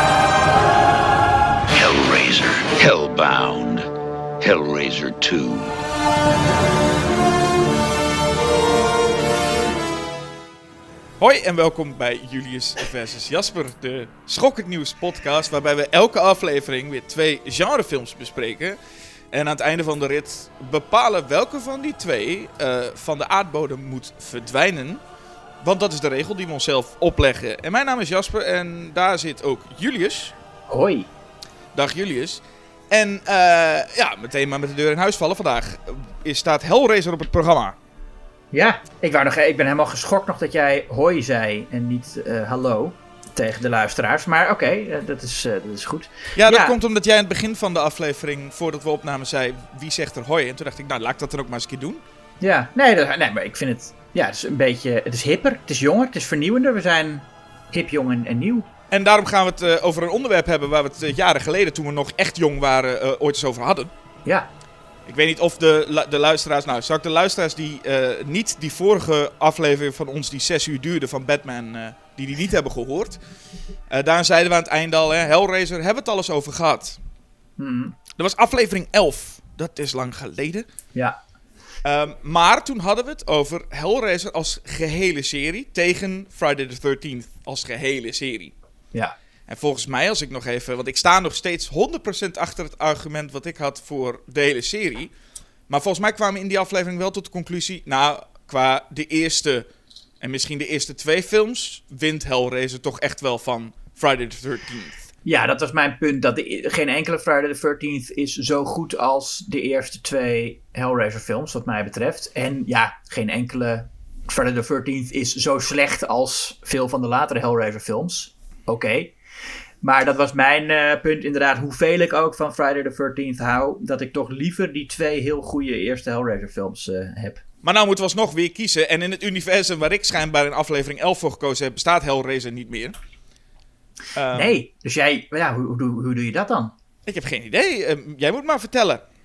Hellbound, Hellraiser 2. Hoi en welkom bij Julius versus Jasper, de Schokkend Nieuws podcast, waarbij we elke aflevering weer twee genrefilms bespreken. En aan het einde van de rit bepalen welke van die twee eh, van de aardbodem moet verdwijnen. Want dat is de regel die we onszelf opleggen. En mijn naam is Jasper en daar zit ook Julius. Hoi. Dag Julius. En eh, ja, meteen maar met de deur in huis vallen. Vandaag is, staat Hellraiser op het programma. Ja, ik, wou nog, ik ben helemaal geschokt nog dat jij hoi zei en niet eh, hallo tegen de luisteraars. Maar oké, eh, dat, is, dat is goed. Ja, dat Ja. komt omdat jij aan het begin van de aflevering, voordat we opnamen, zei wie zegt er hoi. En toen dacht ik, nou laat ik dat dan ook maar eens een keer doen. Ja, nee, dat, nee, maar ik vind het, ja, het is een beetje, het is hipper, het is jonger, het is vernieuwender. We zijn hip, jong en, en nieuw. En daarom gaan we het eh, over een onderwerp hebben waar we het eh, jaren geleden, toen we nog echt jong waren, eh, ooit eens over hadden. Ja, Ik weet niet of de, de luisteraars, nou, zal ik de luisteraars die niet die vorige aflevering van ons, die zes uur duurde van Batman, die die niet hebben gehoord. Eh, daar zeiden we aan het einde al, hè, Hellraiser, hebben we het alles over gehad. Mhm. Dat was aflevering 11. Dat is lang geleden. ja, Ehm, maar toen hadden we het over Hellraiser als gehele serie tegen Friday the 13th als gehele serie. Ja. En volgens mij, als ik nog even. Want ik sta nog steeds 100% achter het argument wat ik had voor de hele serie. Maar volgens mij kwamen we in die aflevering wel tot de conclusie. Nou, qua de eerste. En misschien de eerste twee films. wint Hellraiser toch echt wel van Friday the 13th. Ja, dat was mijn punt. Dat de, geen enkele Friday the 13th is zo goed als de eerste twee Hellraiser films, wat mij betreft. En ja, geen enkele Friday the 13th is zo slecht als veel van de latere Hellraiser Oké. Maar dat was mijn eh, punt inderdaad. Hoeveel ik ook van Friday the 13th hou, dat ik toch liever die twee heel goede eerste Hellraiser films eh, heb. Maar nou moeten we alsnog weer kiezen. En in het universum waar ik schijnbaar in aflevering 11 voor gekozen heb. bestaat Hellraiser niet meer. Ehm, Nee, dus jij, ja, hoe, hoe, doe- hoe doe je dat dan? Ik heb geen idee. Ehm, jij moet maar vertellen.